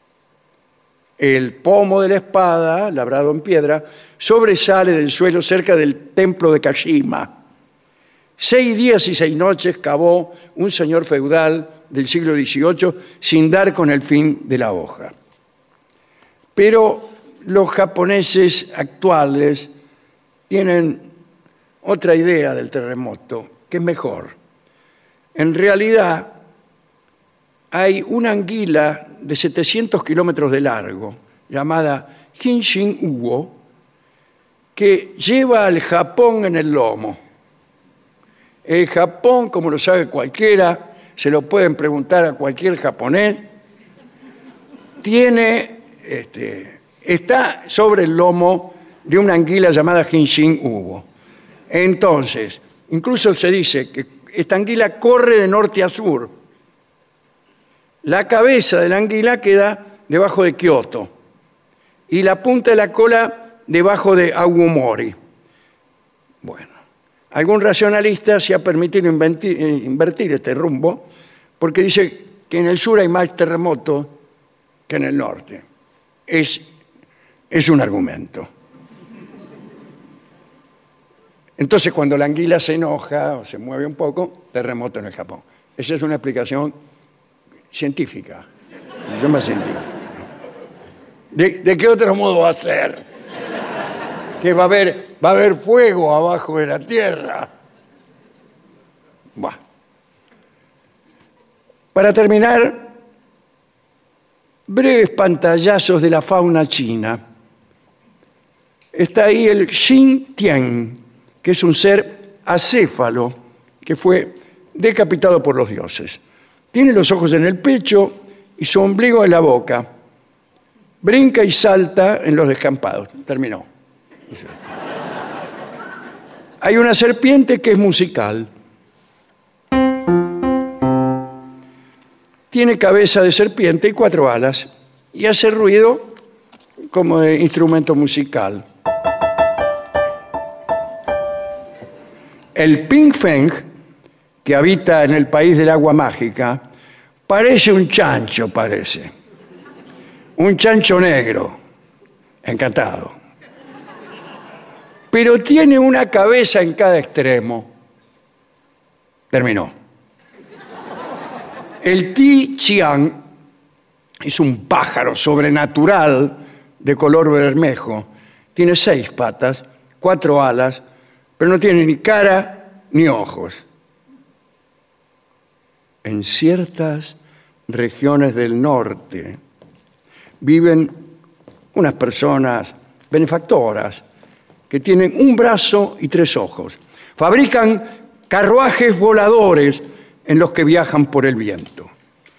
El pomo de la espada, labrado en piedra, sobresale del suelo cerca del templo de Kashima. Seis días y seis noches cavó un señor feudal del siglo XVIII sin dar con el fin de la hoja. Pero los japoneses actuales tienen otra idea del terremoto, que es mejor. En realidad, hay una anguila de 700 kilómetros de largo, llamada Hinshin Ugo, que lleva al Japón en el lomo. El Japón, como lo sabe cualquiera, se lo pueden preguntar a cualquier japonés, tiene, este, está sobre el lomo de una anguila llamada Hinshin Ugo. Entonces, incluso se dice que esta anguila corre de norte a sur, la cabeza de la anguila queda debajo de Kioto y la punta de la cola debajo de Aguomori. Bueno, algún racionalista se ha permitido inventir, eh, invertir este rumbo porque dice que en el sur hay más terremotos que en el norte. Es, es un argumento. Entonces, cuando la anguila se enoja o se mueve un poco, terremoto en el Japón. Esa es una explicación científica. Se llama científica. ¿no? ¿De, ¿De, qué otro modo va a ser? Que va a haber, va a haber fuego abajo de la tierra. Bueno. Para terminar, breves pantallazos de la fauna china. Está ahí el Xin Tian, que es un ser acéfalo que fue decapitado por los dioses. Tiene los ojos en el pecho y su ombligo en la boca. Brinca y salta en los descampados. Terminó. Hay una serpiente que es musical. Tiene cabeza de serpiente y cuatro alas. Y hace ruido como de instrumento musical. El Pink Feng que habita en el país del agua mágica, parece un chancho, parece. Un chancho negro, encantado. Pero tiene una cabeza en cada extremo. Terminó. El Ti Chiang es un pájaro sobrenatural de color bermejo. Tiene seis patas, cuatro alas, pero no tiene ni cara ni ojos en ciertas regiones del norte viven unas personas benefactoras que tienen un brazo y tres ojos. Fabrican carruajes voladores en los que viajan por el viento.